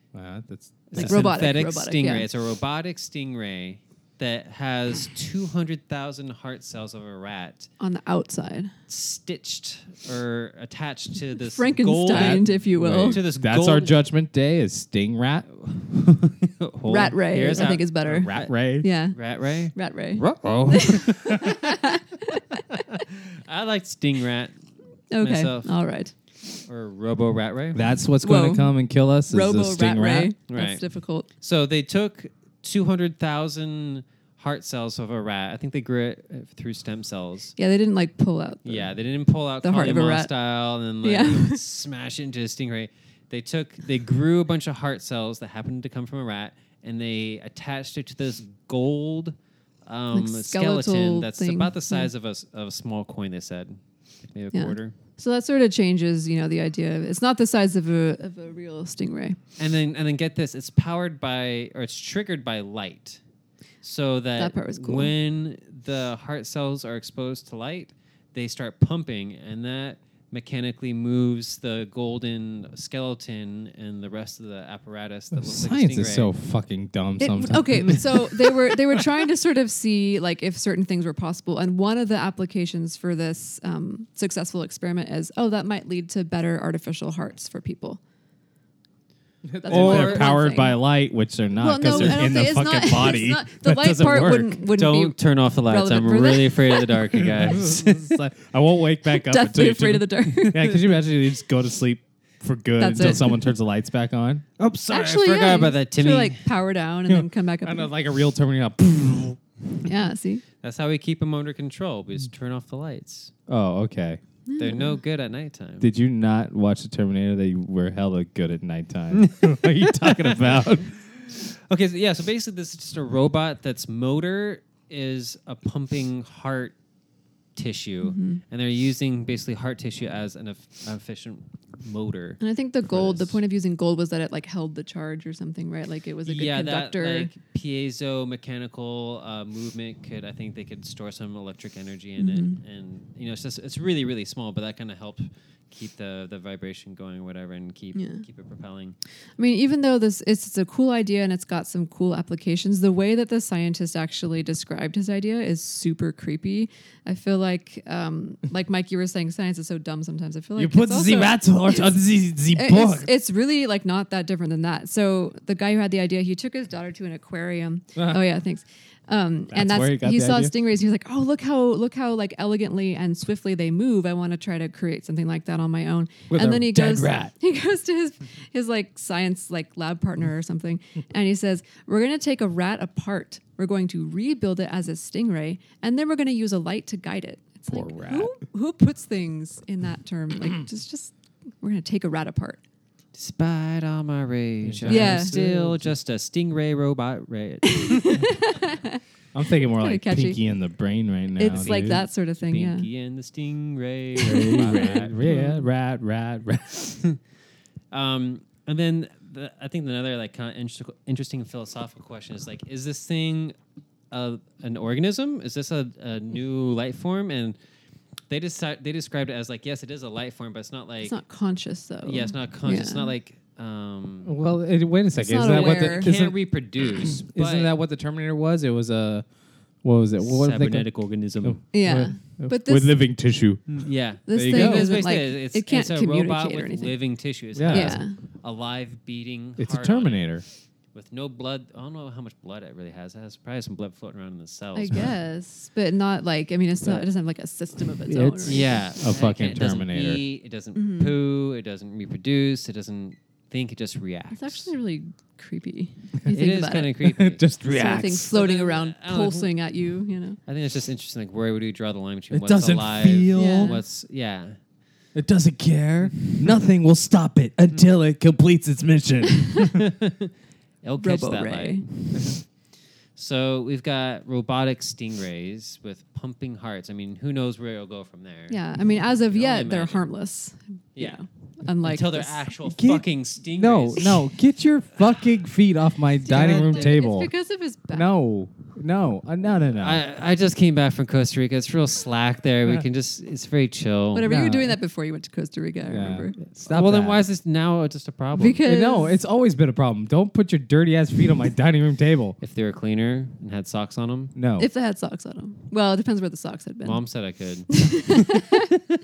Wow, that's It's Like a robotic, synthetic robotic, stingray. yeah. It's a robotic stingray that has 200,000 heart cells of a rat on the outside. stitched or attached to this Frankenstein, golden- if you will. Wait. to this That's our gold- judgment day is Sting Rat. Hold Rat ray, yours I out. think is better. A Rat ray. Ray. Yeah. Rat ray. Rat ray. Oh. I like sting rat Okay. myself. All right. or robo rat ray. That's what's going Whoa. to come and kill us is the Robo rat Sting ray. Rat. That's Right. difficult. So they took 200,000 heart cells of a rat. I think they grew it uh, through stem cells. Yeah, they didn't like pull out. the- Yeah, they didn't pull out The heart Collie of a Moss rat. style and like Yeah. smash it into a stingray. They took, they grew a bunch of heart cells that happened to come from a rat, and they attached it to this gold um, skeleton skeletal that's thing, about the yeah. size of a s- of a small coin. They said, maybe a Yeah. quarter. So that sort of changes, you know, the idea. of It's not the size of a of a real stingray. And then and then get this, it's powered by or it's triggered by light. So that, That part was cool. when the heart cells are exposed to light, they start pumping and that mechanically moves the golden skeleton and the rest of the apparatus that looks Science like a is stingray. so fucking dumb It- sometimes. okay, but so they were they were trying to sort of see like if certain things were possible, and one of the applications for this um, successful experiment is oh that might lead to better artificial hearts for people. That's Or one- they're they're one powered thing. by light, which they're not because I they're don't in the think- it's fucking not- it's body. not- the That light doesn't part work. wouldn't wouldn't Don't be turn off the lights. relevant I'm for that. really afraid of the dark, you guys. It's like, I won't wake back up. until deathly you afraid of the dark. Yeah, could you imagine you just go to sleep for good That's until it. someone turns the lights back on? oh, sorry, Actually, I forgot yeah, about that, should, Timmy. like power down and then come back up. I know, again. like a real terminal. yeah, see, That's how we keep them under control. We just turn off the lights. oh, okay. They're no good at nighttime. Did you not watch the Terminator? They were hella good at nighttime. what are you talking about? Okay, so yeah, so basically this is just a robot that's motor is a pumping heart tissue Mm-hmm. and they're using basically heart tissue as an eff- efficient motor. and I think the gold. The this. point of using gold was that it like held the charge or something, right? Like it was a good yeah, conductor. that like piezo mechanical uh, movement could I think they could store some electric energy in Mm-hmm. it and you know it's just it's really really small but that kind of helps keep the the vibration going or whatever and keep Yeah. keep it propelling. I mean, even though this it's, it's a cool idea and it's got some cool applications, the way that the scientist actually described his idea is super creepy. I feel like, um, like Mike, you were saying, science is so dumb sometimes. I feel like it's also- heart on the, the it- it's, it's really like not that different than that. So the guy who had the idea, he took his daughter to an aquarium. oh yeah, thanks. Um, and Uh-huh. That's that's where he got the saw idea? stingrays. He was like, "Oh, look how look how like elegantly and swiftly they move. I want to try to create something like that on my own." With and a then he dead goes, rat. he goes to his his like science like lab partner or something, and he says, "We're gonna take a rat apart. We're going to rebuild it as a stingray, and then we're gonna use a light to guide it." It's Poor like, rat. Who, who puts things in that term? Like just just we're gonna take a rat apart. Despite all my rage, Yeah. I'm still just a stingray robot rat. I'm thinking more kinda like catchy. Pinky in the Brain right now. It's like dude. that sort of thing, Pinky yeah. and the Stingray. Rat, rat, rat, rat, rat. um, and then the, I think another like kind of inter- interesting philosophical question is like, is this thing a, an organism? Is this a, a new life form? And they decide they described it as like, yes, it is a life form, but it's not like It's not conscious though. yeah, it's not conscious. It's Yeah. not like um, Well, it, wait a second. not Isn't that what aware. the can't isn't, reproduce. isn't that what the Terminator was? It was a what was it? What uh, were they Oh. called? cybernetic organism? Mm. Yeah. With- But with this living tissue. Yeah. this There thing you go. That's isn't basically like it. It's, it it's can't a robot communicate with or anything. living tissue. It's Yeah. not Yeah. a live beating. It's a heart on it. Terminator. with no blood. I don't know how much blood it really has. It has probably some blood floating around in the cells. I but- guess. But not like I mean it's not it doesn't have like a system of its own. It's- or Yeah, A I fucking can't- it doesn't Terminator. eat, It doesn't Mm-hmm. poo. It doesn't reproduce. It doesn't think. It just reacts. It's actually really creepy. if You It think is about kind it. of creepy. Just Sort of thing reacts. floating then, around, I don't know, who- pulsing at you. You know, I think it's just interesting. Like, where would you draw the line between It what's doesn't alive? feel. Yeah. and What's yeah? It doesn't care. Nothing will stop it until it completes its mission. It'll catch Robo that Ray. light. So we've got robotic stingrays with pumping hearts. I mean, who knows where it'll go from there? Yeah, I mean, as of can only yet, they're imagine. harmless. you Yeah. know, unlike Until they're this- actual Get- fucking stingrays. no, no, get your fucking feet off my dining room It's table. because of his back. No, no, uh, no, no, no. I, I just came back from Costa Rica. It's real slack there. We can just, it's very chill. Whatever you were No. doing that before you went to Costa Rica. I Yeah. remember. Stop well, then that. Uh, why is this now just a problem? Because No, it's always been a problem. Don't put your dirty ass feet on my dining room table. if they were cleaner and had socks on them, No. if they had socks on them. Well, it depends where the socks had been. mom said I could.